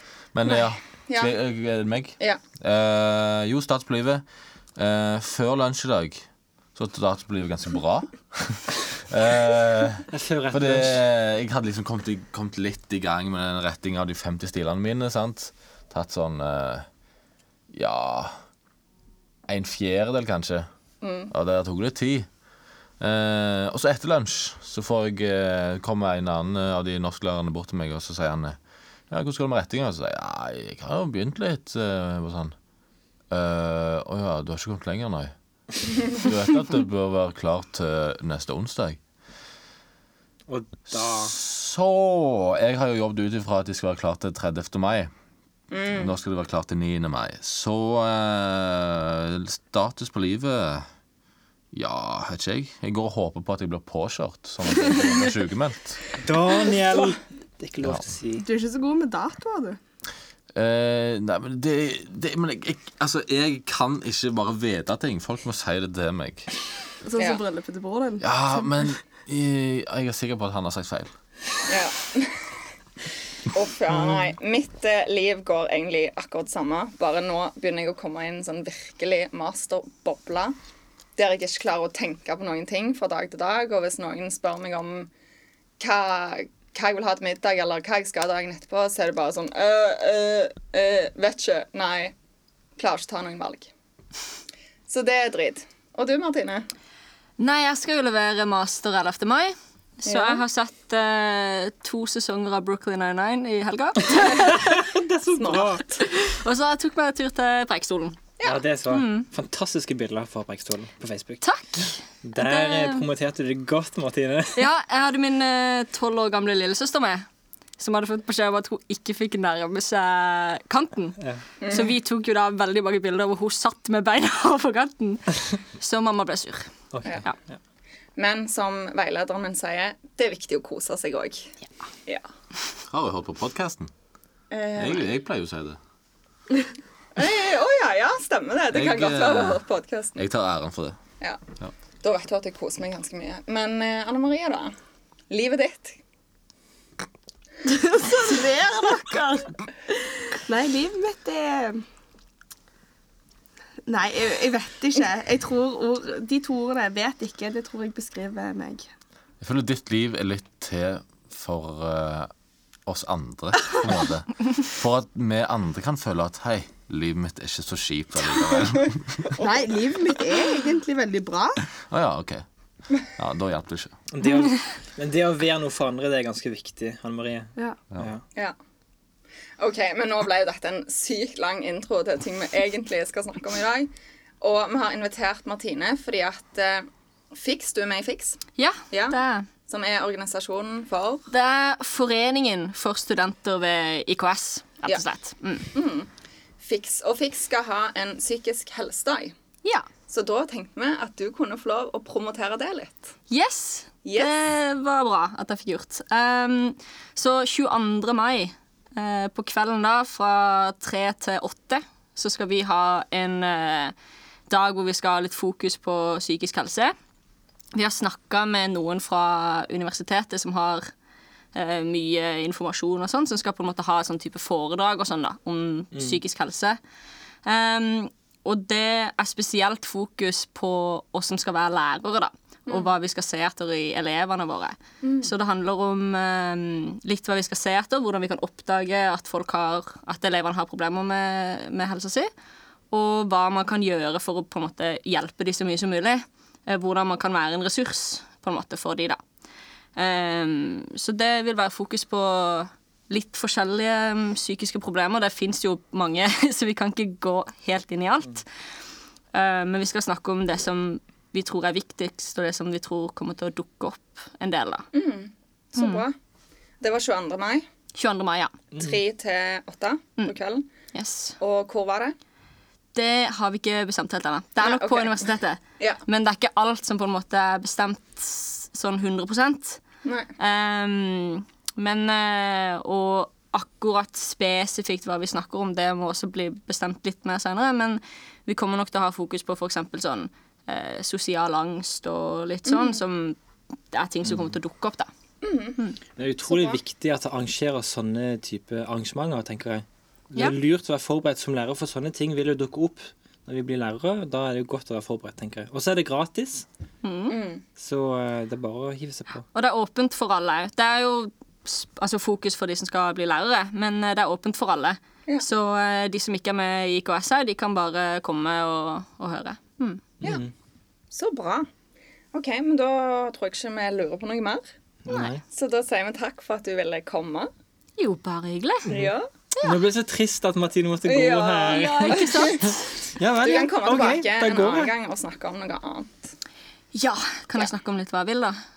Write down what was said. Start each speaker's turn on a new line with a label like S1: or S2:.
S1: Men eh, ja.
S2: Ja.
S1: Skal jeg, er det meg?
S2: ja.
S1: Eh, jo, Start på livet. Eh, før lunsj i dag så var Start på livet ganske bra. Eh,
S3: Før
S1: for
S3: etter
S1: det,
S3: lunsj.
S1: jeg hadde liksom kommet, i- kommet litt i gang med den rettinga av de 50 stilene mine. sant? Tatt sånn eh, Ja En fjerdedel, kanskje. Og der tok det tid. Eh, og så etter lunsj så får jeg eh, kommer en annen av de norsklærerne bort til meg, og så sier han eh, Ja, hvordan går det med rettinga? Og så sier jeg ja, jeg har jo begynt litt. eh, bare sånn. «Eh, Å ja, du har ikke kommet lenger, nei. Du vet at det bør være klart til neste onsdag?
S3: Og da
S1: Så Jeg har jo jobbet ut ifra at de skal være klart til 30. mai. Nå skal de være klart til 9. mai. Så eh, status på livet Ja, vet ikke jeg. Jeg går og håper på at jeg blir påkjørt, sånn at jeg ikke blir sykemeldt.
S3: Daniel! Det er ikke lov til å si.
S4: Du er ikke så god med datoer, du.
S1: Eh, nei, men det, det Men jeg, jeg, altså, jeg kan ikke bare vite ting. Folk må si det til meg.
S4: Sånn som
S2: Ja.
S4: bryllupet til broren din.
S1: Ja, men eh, jeg er sikker på at han har sagt feil.
S2: ja. Uff, ja, nei. Mitt eh, liv går egentlig akkurat samme. Bare nå begynner jeg å komme inn i en sånn virkelig masterboble. Der jeg ikke klarer å tenke på noen ting fra dag til dag. Og hvis noen spør meg om hva, hva jeg vil ha til middag, eller hva jeg skal dagen etterpå, så er det bare sånn øh, øh, øh, Vet ikke. Nei. Klarer ikke å ta noen valg. Så det er drit. Og du, Martine?
S5: Nei, jeg skal jo levere master 11. mai. Så
S2: Ja.
S5: jeg har sett eh, to sesonger av Brooklyn Nine-Nine i helga.
S2: Smart.
S5: Og så tok jeg meg en tur til Preikestolen.
S3: Ja, det er så. Fantastiske bilder fra Preikestolen på Facebook.
S5: Takk!
S3: Der eh,
S5: det-
S3: promoterte du det godt, Martine.
S5: Ja, jeg hadde min eh, tolv år gamle lillesøster med. Som hadde fått beskjed om at hun ikke fikk nærme seg kanten.
S3: Ja.
S5: Så vi tok jo da veldig mange bilder hvor hun satt med beina over kanten. Så mamma ble sur.
S3: Ok.
S5: Ja.
S2: Men som veilederen min sier, det er viktig å kose seg òg. Ja.
S1: Har du hørt på podkasten?
S2: Eh,
S1: Jeg, jeg pleier jo å si det.
S2: Å ja, ja, stemmer det. Det kan
S1: Jeg,
S2: godt være
S1: eh,
S2: over podkasten.
S1: Jeg tar æren for det.
S2: Ja.
S1: Ja.
S2: Da vet du at jeg koser meg ganske mye. Men eh, Anne Marie, da? Livet ditt?
S4: Sånn Nei, livet mitt er Nei, jeg, jeg vet ikke. Jeg tror ord, De to ordene 'vet ikke' det tror jeg beskriver meg.
S1: Jeg føler ditt liv er litt til for eh, oss andre, på en måte. For at vi andre kan føle at hei, Livet mitt er ikke så kjipt allikevel.
S4: Nei, livet mitt er egentlig veldig bra.
S1: Å ja, OK. Ja, da hjalp det ikke.
S3: Det å, men det å være noe for andre, det er ganske viktig, Hanne Marie.
S4: Ja.
S3: Ja.
S2: Ja. OK, men nå ble jo dette en sykt lang intro til ting vi egentlig skal snakke om i dag. Og vi har invitert Martine fordi at eh, Fiks, du er med i Fiks,
S5: Ja,
S2: Ja.
S5: det er
S2: som er organisasjonen for
S5: Det er Foreningen for studenter ved IKS, rett og slett. Mm.
S2: Fiks. Og Fiks skal ha en psykisk helsedag.
S5: Ja.
S2: Så da tenkte vi at du kunne få lov å promotere det litt.
S5: Yes,
S2: Yes.
S5: Det var bra at jeg fikk gjort. Um, så 22. mai eh, på kvelden da, fra tre til åtte, så skal vi ha en eh, dag hvor vi skal ha litt fokus på psykisk helse. Vi har snakka med noen fra universitetet som har eh, mye informasjon og sånn, som skal på en måte ha et sånn type foredrag og sånn da, om psykisk helse. Um, og det er spesielt fokus på oss som skal være lærere, da. Og hva vi skal se etter i elevene våre. Så det handler om um, litt hva vi skal se etter, hvordan vi kan oppdage at, folk har, at elevene har problemer med, med helsa si. Og hva man kan gjøre for å på en måte hjelpe dem så mye som mulig. Eh, Hvordan man kan være en ressurs på en måte for dem, da. Um, så det vil være fokus på litt forskjellige um, psykiske problemer. Det fins jo mange, så vi kan ikke gå helt inn i alt. Uh, men vi skal snakke om det som vi tror er viktigst, og det som vi tror kommer til å dukke opp en del.
S2: Mm.
S5: da.
S2: Så bra. Det var 22. mai.
S5: 22. mai, ja.
S2: 3
S3: Mm.
S2: til 8 på kvelden.
S5: Yes.
S2: Og hvor var det?
S5: Det har vi ikke bestemt helt ennå. Det er
S2: Nei,
S5: nok på
S2: ok.
S5: universitetet.
S2: Ja.
S5: Men det er ikke alt som på en måte er bestemt sånn 100
S2: Nei.
S5: Ehm, men eh, Og akkurat spesifikt hva vi snakker om, det må også bli bestemt litt mer senere. Men vi kommer nok til å ha fokus på f.eks. sånn eh, sosial angst og litt sånn, som det er ting som kommer til å dukke opp, da.
S3: Det er utrolig
S2: bra.
S3: viktig at det arrangerer sånne type arrangementer, tenker jeg. Det
S5: Ja.
S3: er lurt å være forberedt som lærer, for sånne ting vil jo dukke opp når vi blir lærere. Da er det jo godt å være forberedt, tenker jeg. Og så er det gratis,
S2: Mm.
S3: så eh, det er bare å hive seg på.
S5: Og det er åpent for alle. Det er jo s- altså, fokus for de som skal bli lærere, men eh, det er åpent for alle. Så eh, de som ikke er med i IKS her, de kan bare komme og, og høre. Mm.
S2: Ja. Så bra. OK, men da tror jeg ikke vi lurer på noe mer.
S3: Nei.
S2: Så da sier vi takk for at du ville komme.
S5: Jo, bare hyggelig.
S2: Ja.
S3: Nå ble det så trist at Martine måtte Mm. gå
S2: Ja,
S3: her.
S5: Ja, ikke sant?
S3: Ja vel,
S2: Du
S3: ja.
S2: kan komme
S3: Ok,
S2: tilbake
S3: da
S2: en
S3: går
S2: annen
S3: jeg.
S2: gang og snakke om noe annet.
S5: Ja, kan jeg snakke om litt hva jeg vil, da?